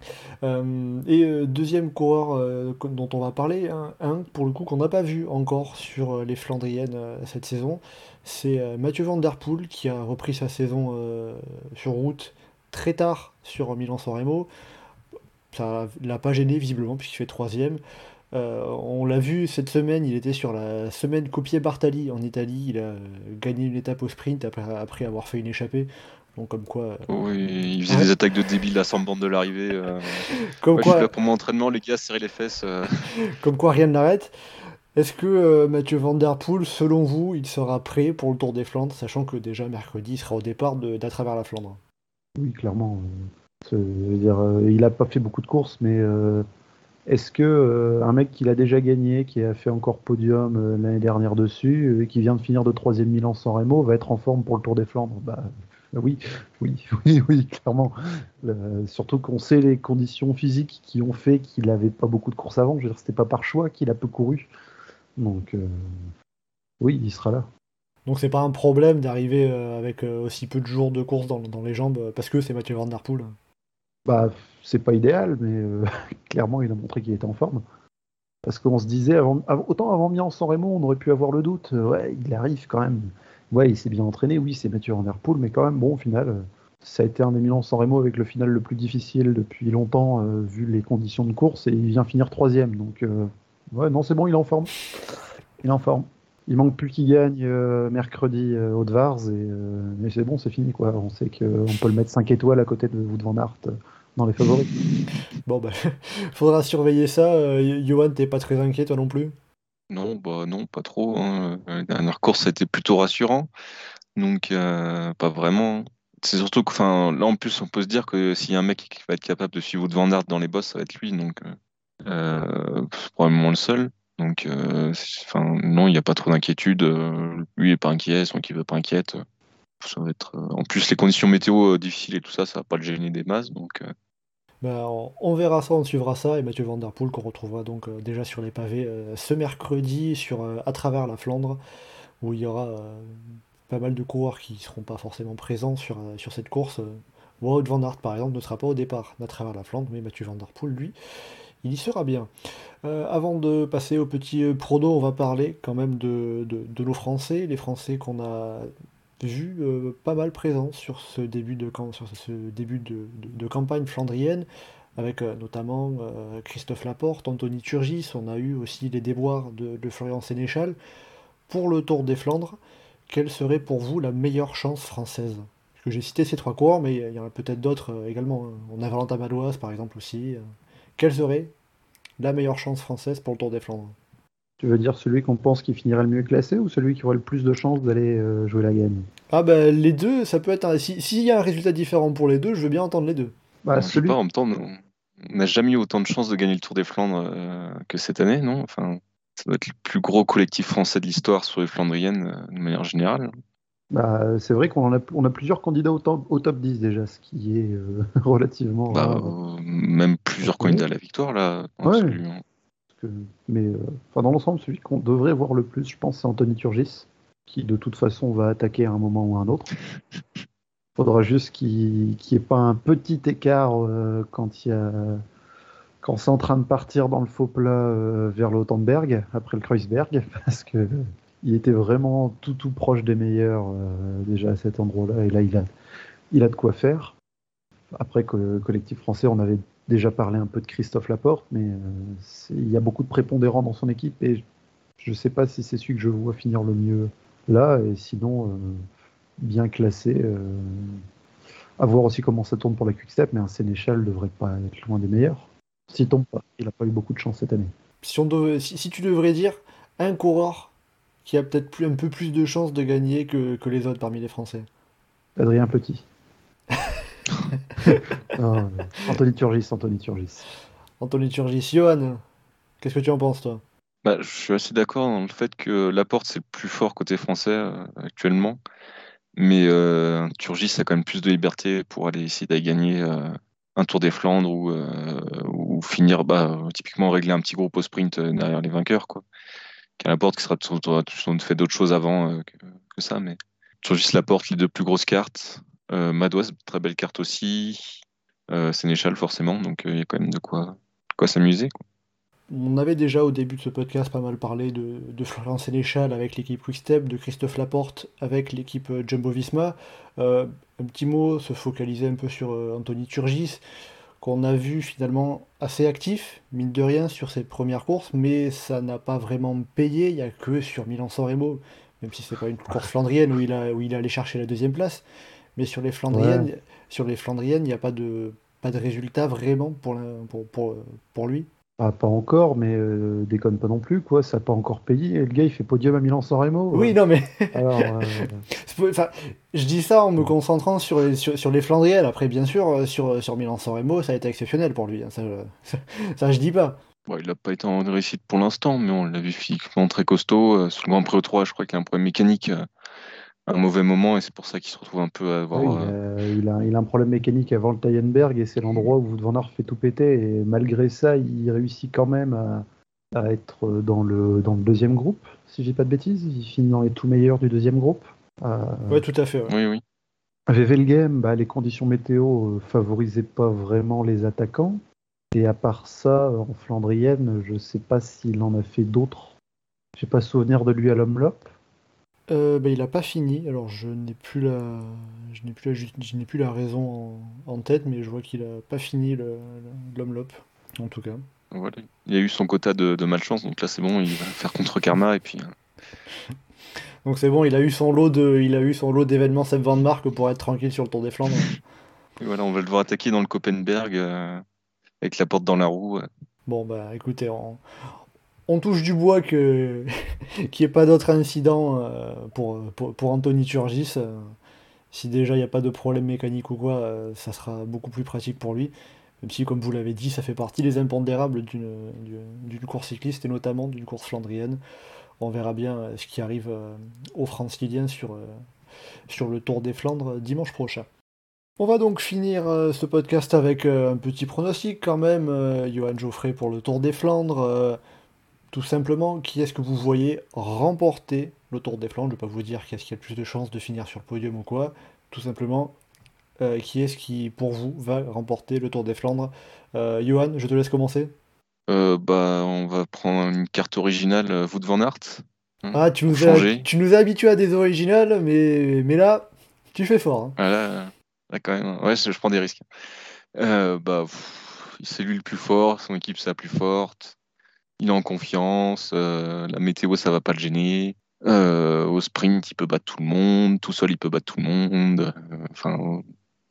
Euh, et deuxième coureur dont on va parler, un, pour le coup qu'on n'a pas vu encore sur les Flandriennes cette saison, c'est Mathieu Van Der Poel qui a repris sa saison sur route très tard sur Milan-San Remo. Ça l'a pas gêné visiblement puisqu'il fait troisième. Euh, on l'a vu cette semaine, il était sur la semaine copier Bartali en Italie. Il a gagné une étape au sprint après, avoir fait une échappée. Donc comme quoi. Euh, oui, il faisait des attaques de débile à 100 bande de l'arrivée. Euh. comme quoi. pour mon entraînement, les gars, serrer les fesses. comme quoi, rien ne l'arrête. Est-ce que Mathieu Van Der Poel, selon vous, il sera prêt pour le Tour des Flandres, sachant que déjà mercredi, il sera au départ d'à travers la Flandre? Oui, clairement. dire, il n'a pas fait beaucoup de courses, mais est-ce que euh, un mec qui l'a déjà gagné, qui a fait encore podium euh, l'année dernière dessus, euh, et qui vient de finir de troisième Milan sans Remo, va être en forme pour le Tour des Flandres? Bah, oui, oui, oui, oui, clairement. surtout qu'on sait les conditions physiques qui ont fait qu'il n'avait pas beaucoup de courses avant. Je veux dire, c'était pas par choix qu'il a peu couru. Donc, Oui, il sera là. Donc c'est pas un problème d'arriver avec aussi peu de jours de course dans, dans les jambes parce que c'est Mathieu Van Der Poel. Bah, c'est pas idéal, mais euh, clairement, il a montré qu'il était en forme. Parce qu'on se disait, avant, autant avant Milan-San Remo, on aurait pu avoir le doute. euh, ouais, il arrive quand même. Ouais, il s'est bien entraîné. Oui, c'est Mathieu Van Der Poel, mais quand même, bon, au final, euh, ça a été un des Milan-San avec le final le plus difficile depuis longtemps, vu les conditions de course, et il vient finir troisième. Donc, euh, ouais, non, c'est bon, il est en forme. Il est en forme. Il manque plus qu'il gagne euh, mercredi euh, au Vars, et, euh, mais c'est bon, c'est fini, quoi. On sait qu'on peut le mettre 5 étoiles à côté de Wout van Aert dans les favoris. Bon bah faudra surveiller ça. Euh, Johan, t'es pas très inquiet toi non plus? Non, bah non, pas trop. hein. La dernière course, ça a été plutôt rassurant. Donc, euh, pas vraiment. C'est surtout que, enfin, là en plus, on peut se dire que s'il y a un mec qui va être capable de suivre Wout van Aert dans les bosses, ça va être lui. Donc, euh, c'est probablement le seul. Donc, euh, non, il n'y a pas trop d'inquiétude. Euh, lui est pas inquiet, son équipe n'est pas inquiète. Euh, En plus, les conditions météo difficiles et tout ça, ça va pas le gêner des masses. Bah, on, verra ça, on suivra ça. Et Mathieu Van Der qu'on retrouvera donc déjà sur les pavés ce mercredi sur à travers la Flandre où il y aura pas mal de coureurs qui seront pas forcément présents sur, sur cette course. Wout Van Aert par exemple ne sera pas au départ à travers la Flandre, mais Mathieu Van Der lui il y sera bien. Euh, avant de passer au petit euh, prono, on va parler quand même de, nos Français, les Français qu'on a vus euh, pas mal présents sur ce début de, campagne flandrienne, avec notamment Christophe Laporte, Anthony Turgis, on a eu aussi les déboires de, Florian Sénéchal. Pour le Tour des Flandres, quelle serait pour vous la meilleure chance française? J'ai cité ces trois coureurs, mais il y en a peut-être d'autres également. hein. On a Valentin Madouas par exemple aussi. Quelle serait la meilleure chance française pour le Tour des Flandres? Tu veux dire celui qu'on pense qui finirait le mieux classé ou celui qui aurait le plus de chances d'aller euh, jouer la gagne? Ah bah les deux, ça peut être un... si- S'il y a un résultat différent pour les deux, je veux bien entendre les deux. bah, on sait celui... pas, en même temps, on on n'a jamais eu autant de chances de gagner le Tour des Flandres euh, que cette année, non? Enfin, ça doit être le plus gros collectif français de l'histoire sur les Flandriennes, euh, de manière générale. Bah, c'est vrai qu'on a, on a plusieurs candidats au top, au top 10 déjà, ce qui est euh, relativement Bah, rare. euh, même plusieurs candidats à la victoire, là. Ouais. que- mais euh, dans l'ensemble, celui qu'on devrait voir le plus, je pense, c'est Anthony Turgis, qui de toute façon va attaquer à un moment ou à un autre. Faudra juste qu'il n'y ait pas un petit écart euh, quand il y a quand c'est en train de partir dans le faux plat vers l'Autenberg, après le Kreuzberg, parce que il était vraiment tout tout proche des meilleurs euh, déjà à cet endroit-là, et là il a, il a de quoi faire. Après que le collectif français, on avait déjà parlé un peu de Christophe Laporte, mais euh, il y a beaucoup de prépondérants dans son équipe, et je ne sais pas si c'est celui que je vois finir le mieux là, et sinon euh, bien classé. à voir aussi comment ça tourne pour la Quickstep, mais un Sénéchal devrait pas être loin des meilleurs. S'il tombe pas, il n'a pas eu beaucoup de chance cette année. Si tu devrais dire un coureur qui a peut-être plus, un peu plus de chances de gagner que, que les autres parmi les Français. Adrien Petit. Non, euh, Anthony Turgis, Anthony Turgis. Anthony Turgis, Johan, qu'est-ce que tu en penses toi? Bah, je suis assez d'accord dans le fait que Laporte, c'est le plus fort côté français euh, actuellement. Mais euh, Turgis a quand même plus de liberté pour aller essayer d'aller gagner euh, un Tour des Flandres ou, euh, ou finir, bah, typiquement régler un petit groupe au sprint derrière les vainqueurs. Quoi. Qu'à Laporte qui sera sans fait d'autres choses avant euh, que, ça. Mais Turgis, Laporte, les deux plus grosses cartes. Euh, Madouas, très belle carte aussi. Euh, Sénéchal, forcément. Donc euh, il y a quand même de quoi, quoi s'amuser. On avait déjà au début de ce podcast pas mal parlé de, de Sénéchal avec l'équipe Quickstep, de Christophe Laporte avec l'équipe Jumbo-Visma. Euh, un petit mot, se focaliser un peu sur Anthony Turgis, qu'on a vu finalement assez actif, mine de rien, sur ses premières courses, mais ça n'a pas vraiment payé. Il n'y a que sur Milan-San Remo, même si c'est pas une course flandrienne où il, a, où il est allé chercher la deuxième place. Mais sur les Flandriennes, sur les Flandriennes, il n'y a pas de, pas de résultat vraiment pour, la- pour, pour, pour lui. Ah, pas encore, mais euh, déconne pas non plus, quoi. Ça n'a pas encore payé. Et le gars, il fait podium à Milan-San Remo. Oui, non, mais Alors, euh, Enfin, je dis ça en me concentrant sur les, sur, sur les Flandriennes. Après, bien sûr, euh, sur, sur Milan-San Remo, ça a été exceptionnel pour lui. hein. Ça, je- ça, je dis pas. Bon, il n'a pas été en réussite pour l'instant, mais on l'a vu physiquement très costaud. Euh, sur le Grand Prix O3, je crois qu'il a un problème mécanique euh, un mauvais moment, et c'est pour ça qu'il se retrouve un peu à avoir. oui, euh, euh, il, a, il a un problème mécanique avant le Tyenberg et c'est l'endroit où van Aert fait tout péter. Et malgré ça, il réussit quand même à, à être dans le, dans le deuxième groupe, si j'ai pas de bêtises. Il finit dans les tout meilleurs du deuxième groupe. Euh, Ouais, tout à fait. ouais. Oui, oui. Bah, les conditions météo euh, favorisaient pas vraiment les attaquants. Et à part ça, en Flandrienne, je sais pas s'il en a fait d'autres. J'ai pas souvenir de lui à l'Homme-Lop. Euh, bah, il a pas fini, alors je n'ai plus la, je n'ai plus la, je n'ai plus la raison en, en tête, mais je vois qu'il a pas fini l'homme-lop, en tout cas. Voilà. Il a eu son quota de, de malchance, donc là c'est bon, il va faire contre Karma et puis. euh, Donc c'est bon, il a eu son lot de, il a eu son lot d'événements Seb Van Mark pour être tranquille sur le Tour des Flandres. et voilà, on va le voir attaquer dans le Copenberg euh, avec la porte dans la roue. euh. Bon bah écoutez, on, on touche du bois que qu'il n'y ait pas d'autres incidents euh, pour, Anthony Turgis. euh. si déjà il n'y a pas de problème mécanique ou quoi, euh, ça sera beaucoup plus pratique pour lui. Même si, comme vous l'avez dit, ça fait partie des impondérables d'une course cycliste et notamment d'une course flandrienne. On verra bien ce qui arrive aux franciliens sur, sur le Tour des Flandres dimanche prochain. On va donc finir ce podcast avec un petit pronostic quand même, Johan Geoffrey pour le Tour des Flandres. Tout simplement, qui est-ce que vous voyez remporter le Tour des Flandres? Je ne vais pas vous dire qui est-ce qui a le plus de chances de finir sur le podium ou quoi. Tout simplement, euh, qui est-ce qui, pour vous, va remporter le Tour des Flandres? Euh, Johan, je te laisse commencer. Euh, bah, on va prendre une carte originale, euh, Wout van Aert. hein, Ah, tu nous, as, tu nous as habitués à des originales, mais, mais là, tu fais fort. hein. Ah, là, là, quand même, ouais, je prends des risques. Euh, bah, c'est lui le plus fort, son équipe c'est la plus forte. Il est en confiance, euh, la météo ça va pas le gêner. Euh, au sprint, il peut battre tout le monde, tout seul il peut battre tout le monde. Euh, Enfin,